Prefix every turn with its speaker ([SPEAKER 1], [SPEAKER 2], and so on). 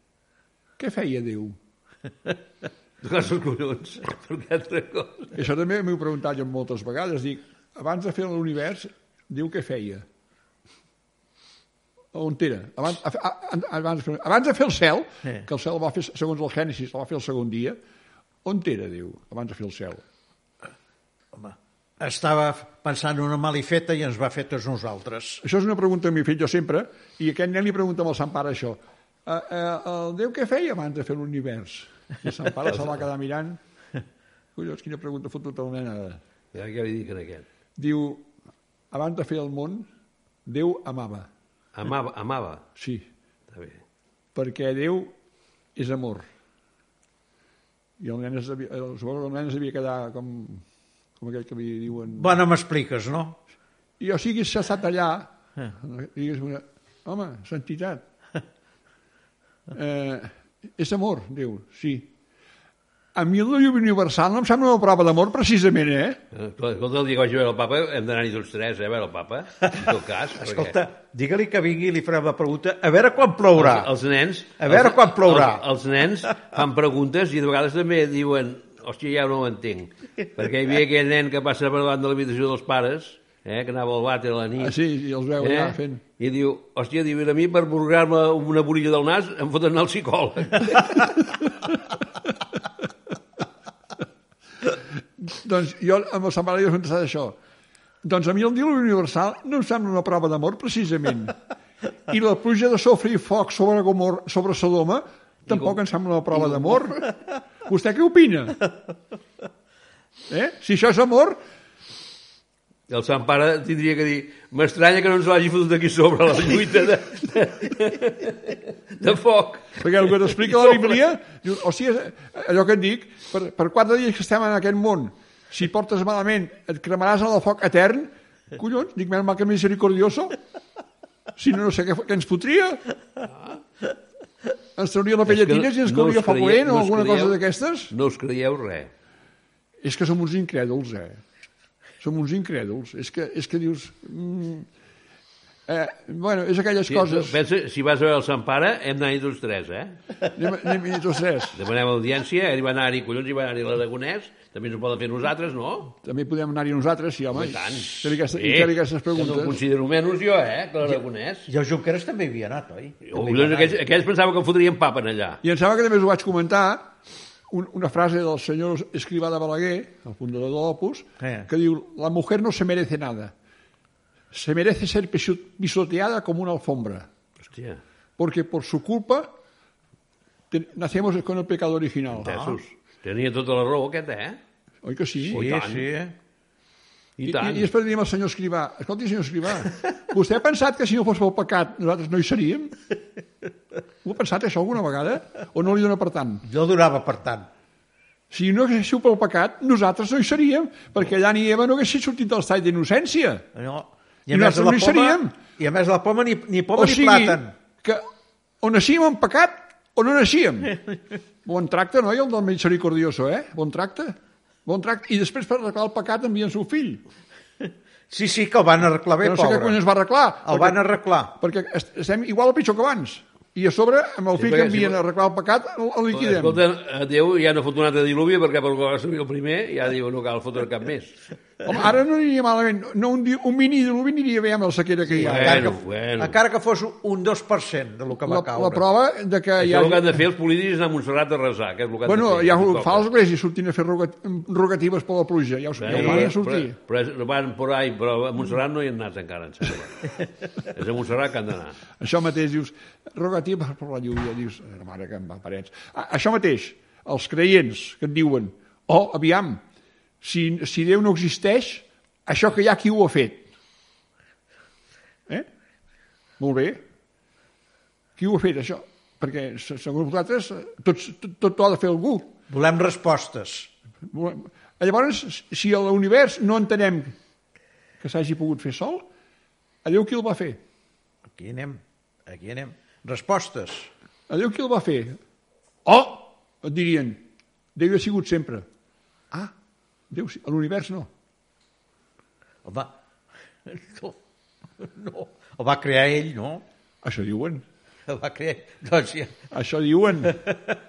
[SPEAKER 1] què feia Déu?
[SPEAKER 2] Tocar els collons. Perquè altra cosa.
[SPEAKER 1] I això també m'ho he preguntat jo moltes vegades, dic, abans de fer l'univers, diu què feia. On era? Abans, a, a, a- abans, abans de fer el cel,
[SPEAKER 3] Sí.
[SPEAKER 1] que el cel el va fer, segons el Gènesis, el va fer el segon dia, on era, diu, abans de fer el cel?
[SPEAKER 3] Home, estava pensant una malifeta i ens va fer tots nosaltres.
[SPEAKER 1] Això és una pregunta que m'he fet jo sempre, i aquest nen li pregunta al Sant Pare això. Uh, uh, el Déu què feia abans de fer l'univers? I el Sant Pare se va quedar mirant. Collons, quina pregunta fotuta la nena.
[SPEAKER 2] Ja, ja li dic en aquest.
[SPEAKER 1] Diu, abans de fer el món, Déu amava.
[SPEAKER 2] Amava, amava.
[SPEAKER 1] Sí,
[SPEAKER 2] Està bé.
[SPEAKER 1] perquè Déu és amor. I el nen es devia, el, suposo que el nen es devia quedar com, com aquell que li diuen...
[SPEAKER 3] Bona m'expliques, no?
[SPEAKER 1] I o sigui, s'ha estat allà, digues, una, home, santitat. Eh, és amor, diu, sí. A mi la llum universal no em sembla una prova d'amor, precisament, eh?
[SPEAKER 2] Eh, Escolta, escolta, el dia que vaig veure el papa, hem d'anar-hi tots tres, eh, a veure el papa, en tot cas. perquè
[SPEAKER 3] Escolta, digue-li que vingui i li farem la pregunta a veure quan plourà.
[SPEAKER 2] Els, els nens...
[SPEAKER 3] A veure
[SPEAKER 2] els-
[SPEAKER 3] quan plourà.
[SPEAKER 2] Els, els nens fan preguntes i de vegades també diuen hòstia, ja no ho entenc, perquè hi havia aquell nen que passava per davant de l'habitació dels pares, eh, que anava al vàter a la nit, eh,
[SPEAKER 1] Ah, sí, i els veu allà fent...
[SPEAKER 2] i diu, hòstia, diu, a mi per burgar-me una borilla del nas em foten anar al psicòleg.
[SPEAKER 1] Doncs jo amb el Sant Pare li he contestat això. Doncs a mi el dia de universal no em sembla una prova d'amor, precisament. I la pluja de sofre i foc sobre, Gomor, sobre Sodoma tampoc em sembla una prova d'amor. Vostè què opina? Eh? Si això és amor,
[SPEAKER 2] El Sant Pare tindria que dir m'estranya que no ens l'hagi fotut aquí sobre la lluita de, de, de foc.
[SPEAKER 1] Perquè el que t'explica la Bíblia, diu, o sigui, allò que et dic, per, per quatre dies que estem en aquest món, si portes malament, et cremaràs en el foc etern, collons, dic, menys mal que misericordioso, si no, no sé què, fa- què ens fotria. Ens trauria la pelletina i ens
[SPEAKER 2] no us
[SPEAKER 1] cauria no
[SPEAKER 2] creieu-
[SPEAKER 1] favorent o
[SPEAKER 2] no us
[SPEAKER 1] alguna
[SPEAKER 2] creieu-
[SPEAKER 1] cosa d'aquestes.
[SPEAKER 2] No us creieu res.
[SPEAKER 1] És que som uns incrèduls, eh? Som uns incrèduls. És que, és que dius... Mm, eh, bueno, és aquelles
[SPEAKER 2] Si,
[SPEAKER 1] coses...
[SPEAKER 2] pensa, si vas a veure el Sant Pare, hem d'anar-hi tots tres, eh?
[SPEAKER 1] Anem, anem, anem, tots tres.
[SPEAKER 2] Demanem audiència, ell va anar-hi, collons, hi va anar-hi l'Aragonès, també ens ho poden fer nosaltres, no?
[SPEAKER 1] També podem anar-hi nosaltres, sí, home.
[SPEAKER 2] I tant.
[SPEAKER 1] Fer-li aquestes, i fer-li aquestes
[SPEAKER 2] Que no ho
[SPEAKER 1] preguntes.
[SPEAKER 2] considero menys jo, eh, que l'Aragonès.
[SPEAKER 3] I el Junqueras també hi havia anat, oi?
[SPEAKER 2] Oh,
[SPEAKER 3] També hi va
[SPEAKER 2] collons,
[SPEAKER 3] anar.
[SPEAKER 2] aquells, aquells pensava que em fotrien papen allà.
[SPEAKER 1] I em sembla que també us ho vaig comentar, un, una frase del senyor Escrivà de Balaguer, el fundador de l'Opus,
[SPEAKER 3] Eh.
[SPEAKER 1] que diu, la mujer no se merece nada. Se merece ser piso- pisoteada como una alfombra.
[SPEAKER 2] Hòstia,
[SPEAKER 1] Porque por su culpa te- nacemos con el pecado original.
[SPEAKER 2] tesos. Tenia tota la raó aquest, eh?
[SPEAKER 1] Oi que sí?
[SPEAKER 3] Sí,
[SPEAKER 2] tant.
[SPEAKER 3] sí, eh?
[SPEAKER 2] I,
[SPEAKER 1] I,
[SPEAKER 2] tant.
[SPEAKER 1] i, I després diem al senyor Escrivà, escolti, senyor Escrivà, vostè ha pensat que si no fos pel pecat nosaltres no hi seríem? Ho ha pensat això alguna vegada? O no li dona per tant?
[SPEAKER 3] No donava per tant.
[SPEAKER 1] Si no haguéssiu pel pecat, nosaltres no hi seríem, perquè Adán i Eva no haguessin sortit del estat d'innocència.
[SPEAKER 3] No.
[SPEAKER 1] I nosaltres no hi seríem.
[SPEAKER 3] I a més de la poma ni, ni poma
[SPEAKER 1] O
[SPEAKER 3] ni
[SPEAKER 1] sigui,
[SPEAKER 3] plàtan.
[SPEAKER 1] que o naixíem en pecat o no naixíem. Bon tracte, noi, el del misericordioso, eh? Bon tracte. Bon tracte. I després per arreglar el pecat envien seu fill.
[SPEAKER 3] Sí, sí, que el van arreglar bé,
[SPEAKER 1] Que no sé
[SPEAKER 3] pobre.
[SPEAKER 1] què cony es va arreglar.
[SPEAKER 3] El van arreglar.
[SPEAKER 1] perquè est- estem igual o pitjor que abans. I a sobre, amb el
[SPEAKER 2] Sí,
[SPEAKER 1] fill que
[SPEAKER 2] perquè
[SPEAKER 1] envien a
[SPEAKER 2] si-
[SPEAKER 1] arreglar el pecat, el, el liquidem.
[SPEAKER 2] Escolta, a Déu ja no fot un altre diluvi perquè pel que va servir el primer ja diu no cal fotre cap més.
[SPEAKER 1] Home, ara no aniria malament. No, un, di- un mini diluvi aniria bé amb la sequera que hi ha.
[SPEAKER 2] Bueno,
[SPEAKER 3] encara, que,
[SPEAKER 2] bueno.
[SPEAKER 3] encara que fos un 2% de lo que va
[SPEAKER 1] la,
[SPEAKER 3] caure.
[SPEAKER 1] la prova de que hi
[SPEAKER 2] Això
[SPEAKER 1] ha...
[SPEAKER 2] el que han de fer els polítics és anar a Montserrat a resar, que és el que han
[SPEAKER 1] Bueno,
[SPEAKER 2] de fer.
[SPEAKER 1] ja ho
[SPEAKER 2] Toca.
[SPEAKER 1] fa l'església sortint a fer rogat, rogatives per la pluja. Ja ho, ja
[SPEAKER 2] Bé,
[SPEAKER 1] ho van
[SPEAKER 2] però-
[SPEAKER 1] a sortir.
[SPEAKER 2] Eh, Però, però, van por ahí, però a Montserrat no hi han anat encara, em sembla. és a Montserrat que han d'anar.
[SPEAKER 1] Això mateix dius, rogatives per la lluvia. Dius, "Ah, mare que em va parets. A, això mateix, els creients que et diuen, oh, aviam, si, si Déu no existeix, això que hi ha qui ho ha fet. Eh? Molt bé. Qui ho ha fet, això? Perquè, se- segons vosaltres, tots, tot, tot ho ha de fer algú.
[SPEAKER 3] Volem respostes.
[SPEAKER 1] Volem- Llavors, si a l'univers no entenem que s'hagi pogut fer sol, a Déu qui el va fer?
[SPEAKER 3] Aquí anem, aquí anem. Respostes.
[SPEAKER 1] A Déu qui el va fer? O, et dirien, Déu hi ha sigut sempre. Ah, Déu, sí- a l'univers no.
[SPEAKER 3] El va... No, no. El va crear ell, no?
[SPEAKER 1] Això diuen.
[SPEAKER 3] El va crear ell. Doncs ja,
[SPEAKER 1] Això diuen.